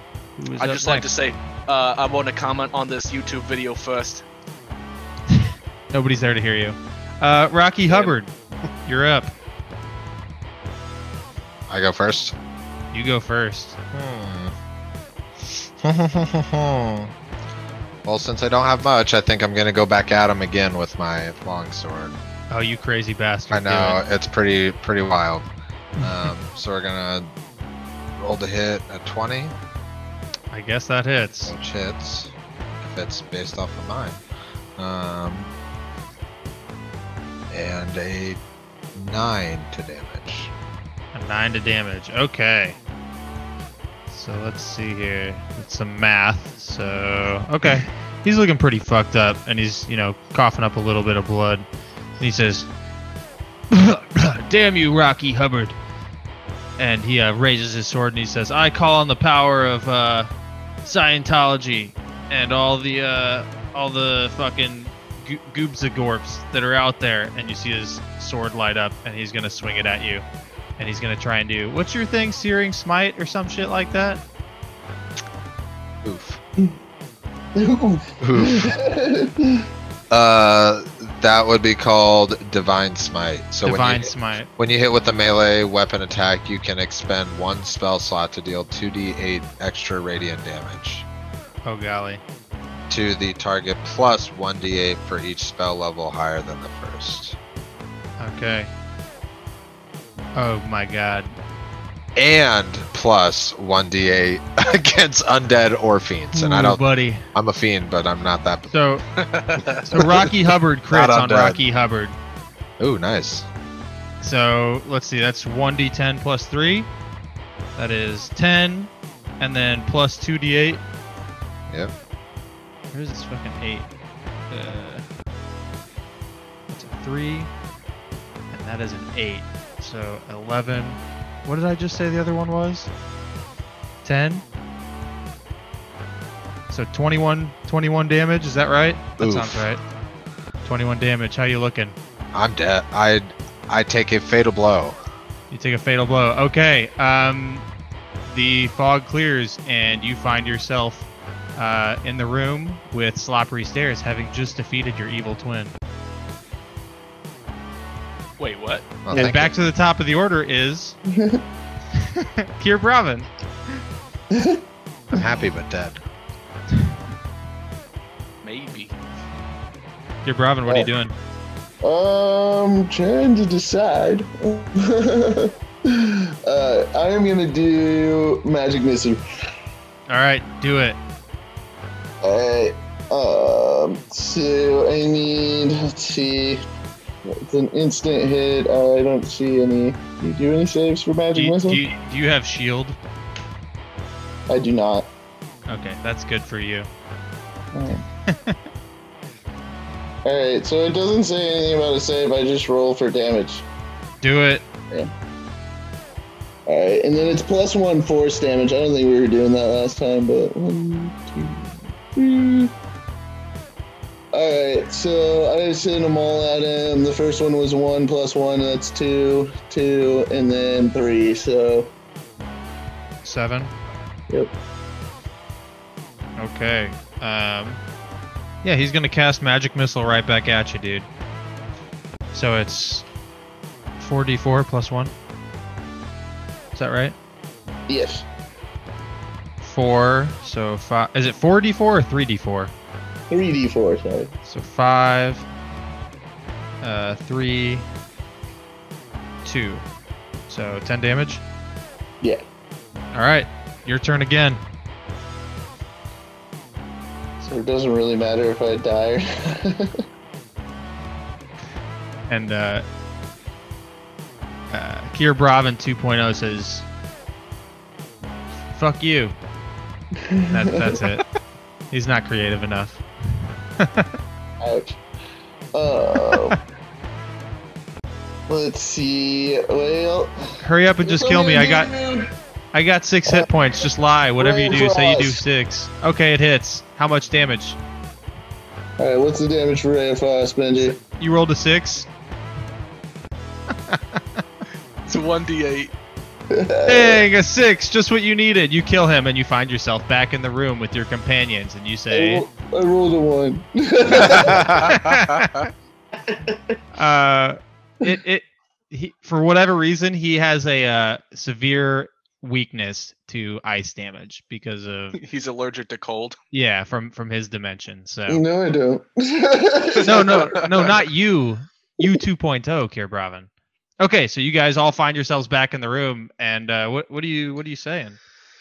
Who is I up just like to next? say, uh, I want to comment on this YouTube video first. Nobody's there to hear you. Uh, Rocky Hubbard, you're up. I go first. You go first. Hmm. well, since I don't have much, I think I'm gonna go back at him again with my longsword. Oh, you crazy bastard! I do know it's pretty pretty wild. Um, so we're gonna roll to hit a 20, it. I guess that hits. which hits if it's based off of mine, um, and a nine to damage. A nine to damage. Okay. So let's see here. It's some math. So okay, he's looking pretty fucked up, and he's you know coughing up a little bit of blood. And he says, "Damn you, Rocky Hubbard!" And he uh, raises his sword and he says, "I call on the power of uh, Scientology and all the uh, all the fucking go- goobs of gorps that are out there." And you see his sword light up, and he's gonna swing it at you and he's gonna try and do what's your thing, searing smite or some shit like that. Oof. Oof. Oof. Uh, that would be called divine smite. So when Divine you, smite. When you hit with a melee weapon attack, you can expend one spell slot to deal 2d8 extra radiant damage Oh golly. to the target plus 1d8 for each spell level higher than the first. Okay. Oh my god. And plus 1d8 against undead or fiends. And I Ooh, don't, buddy. I'm a fiend, but I'm not that. So, so Rocky Hubbard crits Not on undead. Rocky Hubbard. Ooh, nice. So let's see. That's one d10 plus three. That is ten, and then plus two d8. Yep. Where's this fucking eight? Uh, that's a three, and that is an eight. So eleven. What did I just say the other one was? Ten. So 21, 21 damage. Is that right? That Oof. sounds right. Twenty-one damage. How you looking? I'm dead. I, I take a fatal blow. You take a fatal blow. Okay. Um, the fog clears, and you find yourself uh, in the room with Sloppery Stairs, having just defeated your evil twin. Well, and Oh, thank back you. to the top of the order is Kier Bravin. I'm happy but dead. Maybe. Kier Bravin, what are you doing? Um, trying to decide. uh, I am gonna do magic missile. All right, do it. Alright. Um, so I need. Let's see. It's an instant hit. I don't see any. Do you do any saves for magic Do you, missile? do you, do you have shield? I do not. Okay, that's good for you. Alright, so it doesn't say anything about a save. I just roll for damage. Do it. Alright, and then it's plus one force damage. I don't think we were doing that last time, but one, two, three. Alright, so I sent them all at him. The first one was one plus one, that's two, two, and then three, so Seven. Yep. Okay. Um. Yeah, he's gonna cast magic missile right back at you, dude. So it's 4d4 plus one. Is that right? yes. Four. So five. Is it 4d4 or 3d4? 3d4, sorry. So five, uh, three, two. So ten damage. Yeah. All right, your turn again. So it doesn't really matter if I die or And uh, uh, Kier Bravin 2.0 says, "Fuck you." And That, that's it. He's not creative enough. Ouch. Um, let's see. Well, Hurry up and just kill me. I got I got six hit points. Just lie. Whatever you do, say you do six. Okay, it hits. How much damage? All right, what's the damage for AFI, Benji? You rolled a six. It's a 1d8. Uh, Dang, a six, just what you needed. You kill him and you find yourself back in the room with your companions and you I, say, ro- I rolled a one. uh, it, it, he, for whatever reason, he has a uh, severe weakness to ice damage because of, He's allergic to cold. yeah, from, from his dimension. So, no, I don't. no, no, no, not you. You 2.0, Kier Bravin. Okay, so you guys all find yourselves back in the room, and uh, what what are you what are you saying?